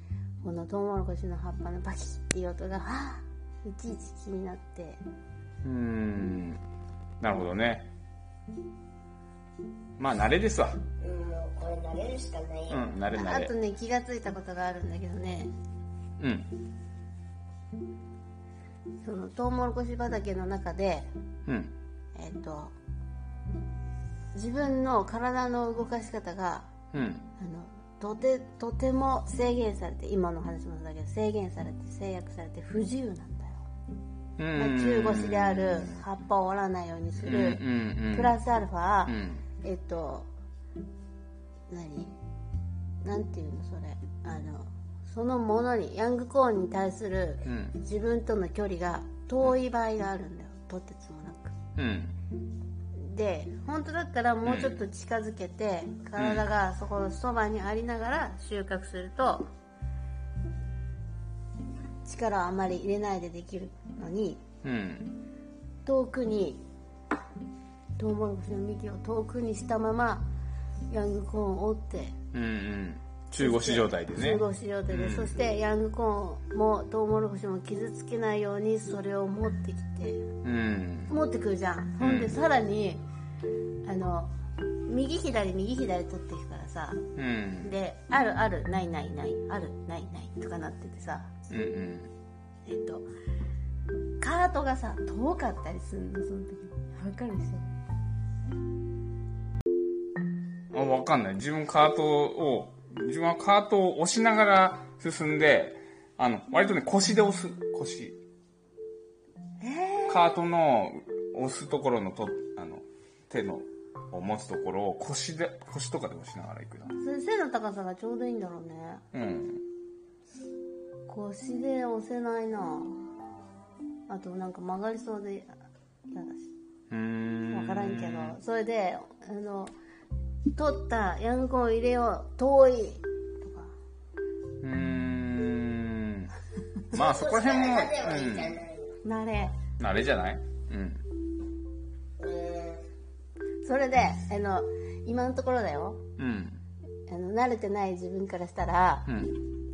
このトウモロコシの葉っぱのバキッっていう音がはあいちいち気になってうーん、なるほどね。まあ、慣れですわ。うん、もうこれ慣れるしかないよ。うん、慣れ慣あれと。ね気がついたことがあるんだけどねうん、そのトウモロコシ畑の中でうん。えっと自分の体の動かし方がうん、あのとてとても制限されて今の話もそうだけど制限されて制約されて不自由なんだよ、うまあん、中腰である葉っぱを折らないようにすうんる、うんうん、プラスアルファ、うんえっと何なんていうのそれあのそのものにヤングコーンに対するうん自分との距離が遠い場合があるんだよとてつもなくうんで本当だったらもうちょっと近づけて、体がそこのそばにありながら収穫すると力をあまり入れないでできるのにうん遠くにトウモロコシの幹を遠くにしたままヤングコーンを折ってうんうん中腰状態でね中腰状態で、うんそしてヤングコーンもトウモロコシも傷つけないようにそれを持ってきてうん持ってくるじゃん、ほんでさらにあの右左右左取っていくからさうんであるあるないないないあるないないとかなっててさうんうんえっとカートがさ遠かったりするのその時わかるでしょあわかんない自分カートを自分はカートを押しながら進んであの割とね腰で押す腰えカートの押すところのとあの手のを持つところを腰で腰とかで押しながら行くなー、それ背の高さがちょうどいいんだろうねうん腰で押せないなあとなんか曲がりそうで嫌だしうーん分からんけどそれであの取ったヤングコーンを入れよう遠いとかうーんまあそこら辺も、うしたら立てばいいじゃないの。慣れうん、あれじゃないうんうそれであの今のところだようんあの慣れてない自分からしたらうん